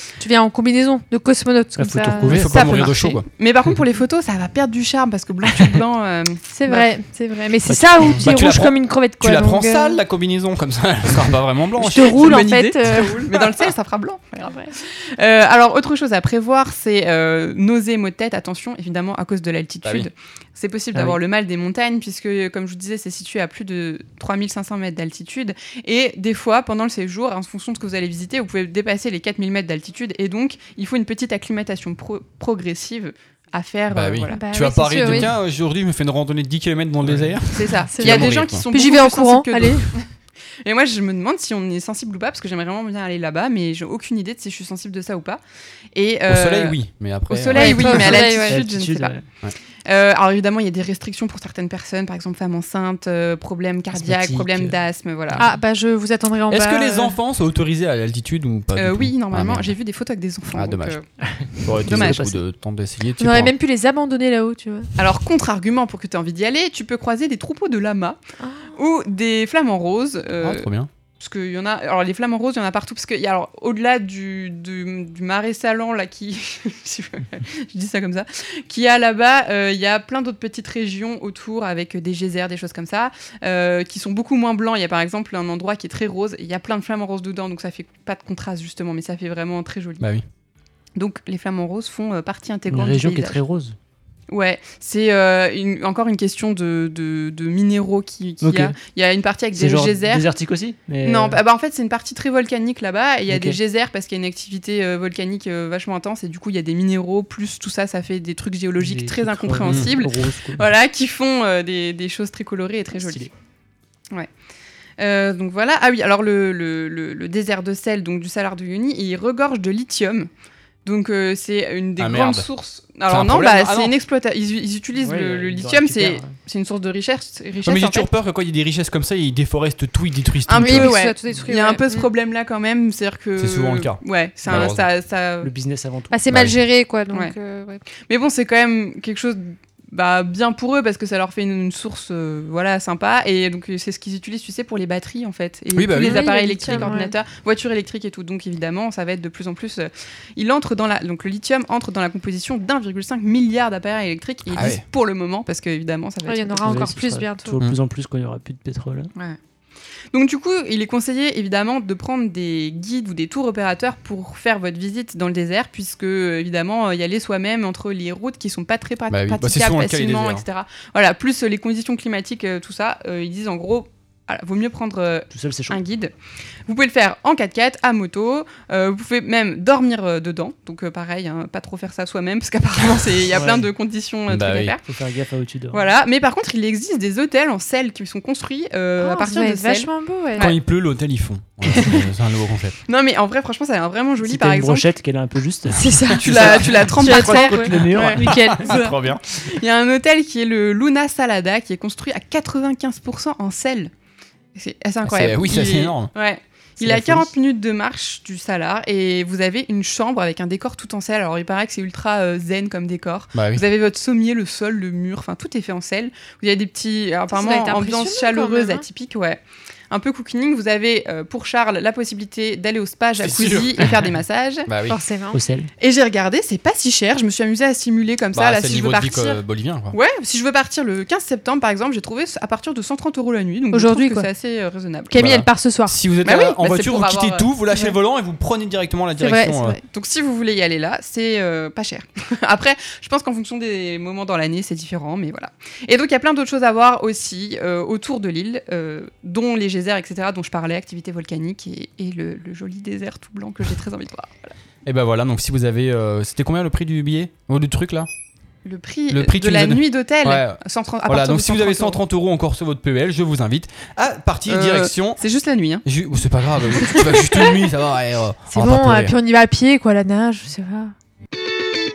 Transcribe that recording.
Tu viens en combinaison de cosmonaute La comme photo ça. couverte. faut ça pas peut mourir de marcher. chaud, quoi. Mais par contre pour les photos, ça va perdre du charme parce que blanc sur blanc. euh, C'est Bah, vrai, c'est vrai. Mais c'est ça où tu bah, es tu la rouge prends- comme une crevette Tu quoi. la donc, prends euh, sale, la combinaison, comme ça, elle sera pas vraiment blanche. Je te roule en bonne idée. fait. euh, mais dans le sel, ça fera blanc. Euh, alors, autre chose à prévoir, c'est euh, nausées, maux de tête. Attention, évidemment, à cause de l'altitude. Bah oui. C'est possible Ah d'avoir le mal des montagnes, puisque, comme je vous disais, c'est situé à plus de 3500 mètres d'altitude. Et des fois, pendant le séjour, en fonction de ce que vous allez visiter, vous pouvez dépasser les 4000 mètres d'altitude. Et donc, il faut une petite acclimatation pro- progressive à faire. Bah euh, oui. voilà. Bah tu oui, vas à c'est Paris, sûr, de- oui. tiens, aujourd'hui, je me fais une randonnée de 10 km dans le désert. C'est ça. C'est Il y a vrai. des Mourir, gens qui quoi. sont. Puis j'y beaucoup vais en plus sensibles courant, que d'autres. allez. Et moi, je me demande si on est sensible ou pas, parce que j'aimerais vraiment bien aller là-bas, mais j'ai aucune idée de si je suis sensible de ça ou pas. Et, Au euh, soleil, oui. Mais après. Au soleil, Ouais, oui, pas au mais à soleil, ouais. l'altitude, je ne sais L'altitude, pas. ouais. Euh, alors évidemment, il y a des restrictions pour certaines personnes, par exemple femmes enceintes, euh, problèmes cardiaques, Asthmatique. euh. problèmes d'asthme, voilà. Ah, bah je vous attendrai en Est-ce bas. que les euh, enfants sont autorisés à l'altitude ou pas du Euh, tout oui, normalement, Ah, merde. j'ai vu des photos avec des enfants. Ah, donc, dommage. euh, J'aurais été Dommage. au bout de temps d'essayer. tu On aurait sais, même pu les abandonner là-haut, tu vois. Alors, contre-argument pour que tu aies envie d'y aller, tu peux croiser des troupeaux de lamas ou des flamants roses. pour- euh, Ah, trop bien. Parce qu'il y en a. Alors, les flamants roses, il y en a partout. Parce que, alors, au-delà du, du, du marais salant, là, qui. je dis ça comme ça. Qui a là-bas, euh, il y a plein d'autres petites régions autour avec des geysers, des choses comme ça, euh, qui sont beaucoup moins blancs. Il y a par exemple un endroit qui est très rose. et Il y a plein de flamants roses dedans, donc ça fait pas de contraste, justement, mais ça fait vraiment très joli. Bah oui. Donc, les flamants roses font euh, partie Une intégrante région du qui est paysage. très rose. Ouais, c'est euh, une- encore une question de, de, de minéraux qui, qui Ok. y a. Il y a une partie avec C'est des genre geysers. désertique aussi mais Non, bah, bah, en fait, c'est une partie très volcanique là-bas. et Il y a Ok. des geysers parce qu'il y a une activité euh, volcanique euh, vachement intense. Et du coup, il y a des minéraux, plus tout ça, ça fait des trucs géologiques Des très trucs incompréhensibles. roses, quoi. Voilà, qui font euh, des, des choses très colorées et très jolies. Stylé. Euh, donc voilà. Ah oui, alors le, le, le- le désert de sel, donc du Salar de Uyuni, il regorge de lithium. Donc euh, c'est une des Ah, grandes merde. sources. un Alors non, problème, bah, hein. Ah, c'est non. une exploitation. Ils, ils utilisent Ouais, le, le ils en lithium, c'est récupèrent, ouais. c'est une source de richesse. richesse Non, mais j'ai en fait. toujours peur que quand il y a des richesses comme ça, ils déforestent tout, ils détruisent tout. Un tu peu, vois. ouais. Ça, tout détruit, Il y a un ouais. peu ce Mm. problème là quand même, c'est-à-dire que C'est souvent le cas. Ouais, c'est un- Malheureusement. ça, ça- Le business avant tout. Bah, c'est Bah mal oui. géré, quoi. Donc, Ouais. euh, ouais. Mais bon, c'est quand même quelque chose bah, bien pour eux parce que ça leur fait une, une source euh, voilà sympa et donc euh, c'est ce qu'ils utilisent tu sais pour les batteries en fait et Oui, bah tous oui. les Oui, appareils le électriques, lithium, ordinateurs, voitures électriques et tout. Donc évidemment, ça va être de plus en plus. euh, il entre dans la donc le lithium entre dans la composition d'1,5 milliard d'appareils électriques. Et ils Ah ouais. disent pour le moment parce que évidemment ça va. Ouais, il y être- en aura Vous savez, encore ce plus sera bientôt. Toujours de plus en plus quand il n'y aura plus de pétrole. Donc du coup, il est conseillé évidemment de prendre des guides ou des tours opérateurs pour faire votre visite dans le désert, puisque euh, évidemment euh, y aller soi-même entre les routes qui sont pas très prat- Bah oui, bah, c'est praticables souvent le cas des facilement, déserts. etc. Voilà, plus euh, les conditions climatiques, euh, tout ça, euh, ils disent en gros, voilà, vaut mieux prendre euh, Tout seul, c'est chaud. un guide. Vous pouvez le faire en 4x4, à moto, euh, vous pouvez même dormir euh, dedans, donc euh, pareil, hein, pas trop faire ça soi-même, parce qu'apparemment c'est- il y a Ouais. plein de conditions euh, Bah trucs à oui. faire. Faut faire gaffe à où tu dors. Voilà, mais par contre, il existe des hôtels en sel qui sont construits euh, Ah, à ça partir va de être sel. vachement beau, ouais. Quand il pleut, l'hôtel, ils font. Voilà, c'est c'est un nouveau concept. Non, mais en vrai, franchement, ça a l'air vraiment joli, Si par t'as une exemple. brochette qu'elle est un peu juste, C'est ça. Tu la, tu la trempes Tu la par terre. trempes contre le mur. Ouais. Nickel. Trop bien. Il y a un hôtel qui est le Luna Salada, qui est construit à 95% en sel. C'est Ah, assez incroyable. C'est- oui, ça, Il c'est est- énorme. Ouais. C'est Il la a 40 folie. minutes de marche du Salar et vous avez une chambre avec un décor tout en sel. Alors il paraît que c'est ultra euh, zen comme décor. Bah oui. Vous avez votre sommier, le sol, le mur, enfin tout est fait en sel. Il y a des petits, doit apparemment, être ambiance impressionnant quand chaleureuse, même, hein. atypique, ouais. Un peu cooking. Vous avez euh, pour Charles la possibilité d'aller au spa, C'est jacuzzi et faire des massages. Bah oui. Forcément. au sel. Et j'ai regardé, c'est pas si cher. Je me suis amusée à simuler comme ça. Bah, Là, c'est le si je niveau veux de vie partir. euh, bolivien. quoi. Ouais, si je veux partir le 15 septembre par exemple, j'ai trouvé à partir de 130 euros la nuit. Donc je Aujourd'hui, trouve que quoi. c'est assez euh, raisonnable. Camille, Voilà. elle part ce soir. Si vous êtes Bah euh, oui, en bah, c'est voiture, pour vous quittez avoir, tout, vous lâchez ouais. le volant et vous prenez directement la C'est vrai, direction. c'est euh, vrai. Donc si vous voulez y aller là, c'est euh, pas cher. Après, je pense qu'en fonction des moments dans l'année, c'est différent, mais voilà. Et donc il y a plein d'autres choses à voir aussi euh, autour de l'île, euh, dont les geysers, etc., dont je parlais, activité volcanique et, et le, le joli désert tout blanc que j'ai très envie de voir. Et bah voilà, donc si vous avez. euh, C'était combien le prix du billet Ou du truc là Le prix, Le euh, prix que de tu la nous as donné. nuit d'hôtel, Ouais. 130 à Voilà, partir donc de si vous avez 130 euros. 130 euros encore sur votre PEL, je vous invite à partir Euh, direction. C'est juste la nuit, hein. Ju- oh, c'est pas grave, tu vas juste une nuit, ça va. et, euh, C'est on va pas bon, pleurer. euh, puis on y va à pied, quoi, la nage, je sais pas.